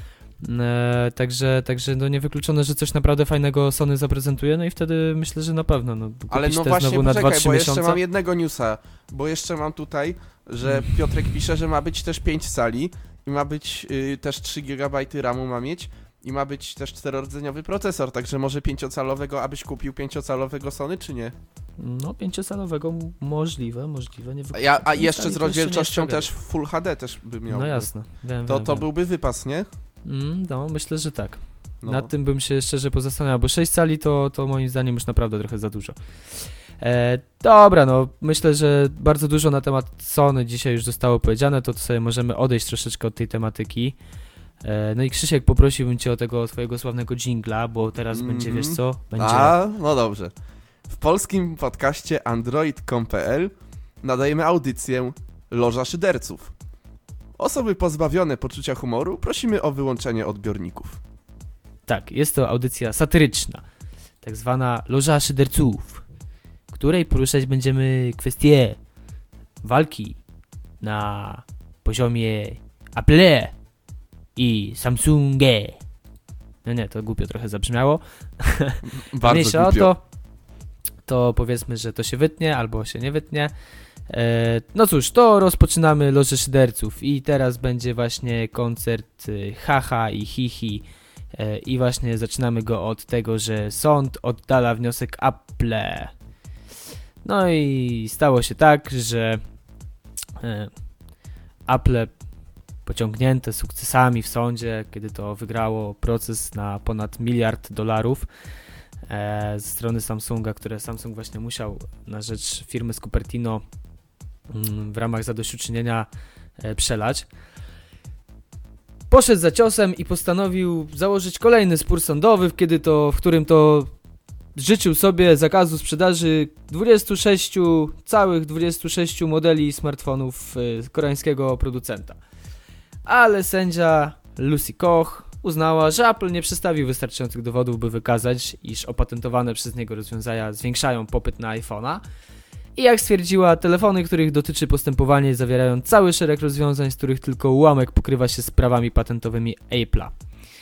E, także, także no niewykluczone, że coś naprawdę fajnego Sony zaprezentuje, no i wtedy myślę, że na pewno. No, Ale no właśnie, znowu na poczekaj, 2-3 bo jeszcze miesiące. mam jednego newsa, bo jeszcze mam tutaj, że Mm. Piotrek pisze, że ma być też 5 cali i ma być y, też 3 GB RAMu ma mieć i ma być też czterordzeniowy procesor, także może 5-calowego, abyś kupił 5-calowego Sony, czy nie? No, pięciosalowego możliwe, możliwe. Nie A, ja, a jeszcze z jeszcze rozdzielczością jest też Full HD też by miał. No jasne, wiem, To, wiem, to wiem. byłby wypas, nie? Mm, no, myślę, że tak. No. Nad tym bym się szczerze pozastanawiał, bo 6 cali to, to moim zdaniem już naprawdę trochę za dużo. E, dobra, no myślę, że bardzo dużo na temat Sony dzisiaj już zostało powiedziane, to, to sobie możemy odejść troszeczkę od tej tematyki. E, no i Krzysiek, poprosiłbym cię o tego twojego sławnego jingla, bo teraz będzie, Mhm. wiesz co, będzie... A, no dobrze. W polskim podcaście android.com.pl nadajemy audycję Loża Szyderców. Osoby pozbawione poczucia humoru prosimy o wyłączenie odbiorników. Tak, jest to audycja satyryczna, tak zwana Loża Szyderców, której poruszać będziemy kwestie walki na poziomie Apple i Samsung'e. No nie, to głupio trochę zabrzmiało. Bardzo Mniejsza o to, to powiedzmy, że to się wytnie albo się nie wytnie. E, no cóż, to rozpoczynamy Loże Szyderców i teraz będzie właśnie koncert y, Haha i Hihi e, i właśnie zaczynamy go od tego, że sąd oddala wniosek Apple. No i stało się tak, że e, Apple pociągnięte sukcesami w sądzie, kiedy to wygrało proces na ponad miliard dolarów e, ze strony Samsunga, które Samsung właśnie musiał na rzecz firmy z Cupertino mm, w ramach zadośćuczynienia e, przelać. Poszedł za ciosem i postanowił założyć kolejny spór sądowy, kiedy to, w którym to życzył sobie zakazu sprzedaży 26, całych 26 modeli smartfonów e, koreańskiego producenta. Ale sędzia Lucy Koch uznała, że Apple nie przedstawił wystarczających dowodów, by wykazać, iż opatentowane przez niego rozwiązania zwiększają popyt na iPhone'a. I jak stwierdziła, telefony, których dotyczy postępowanie, zawierają cały szereg rozwiązań, z których tylko ułamek pokrywa się z prawami patentowymi Apple'a.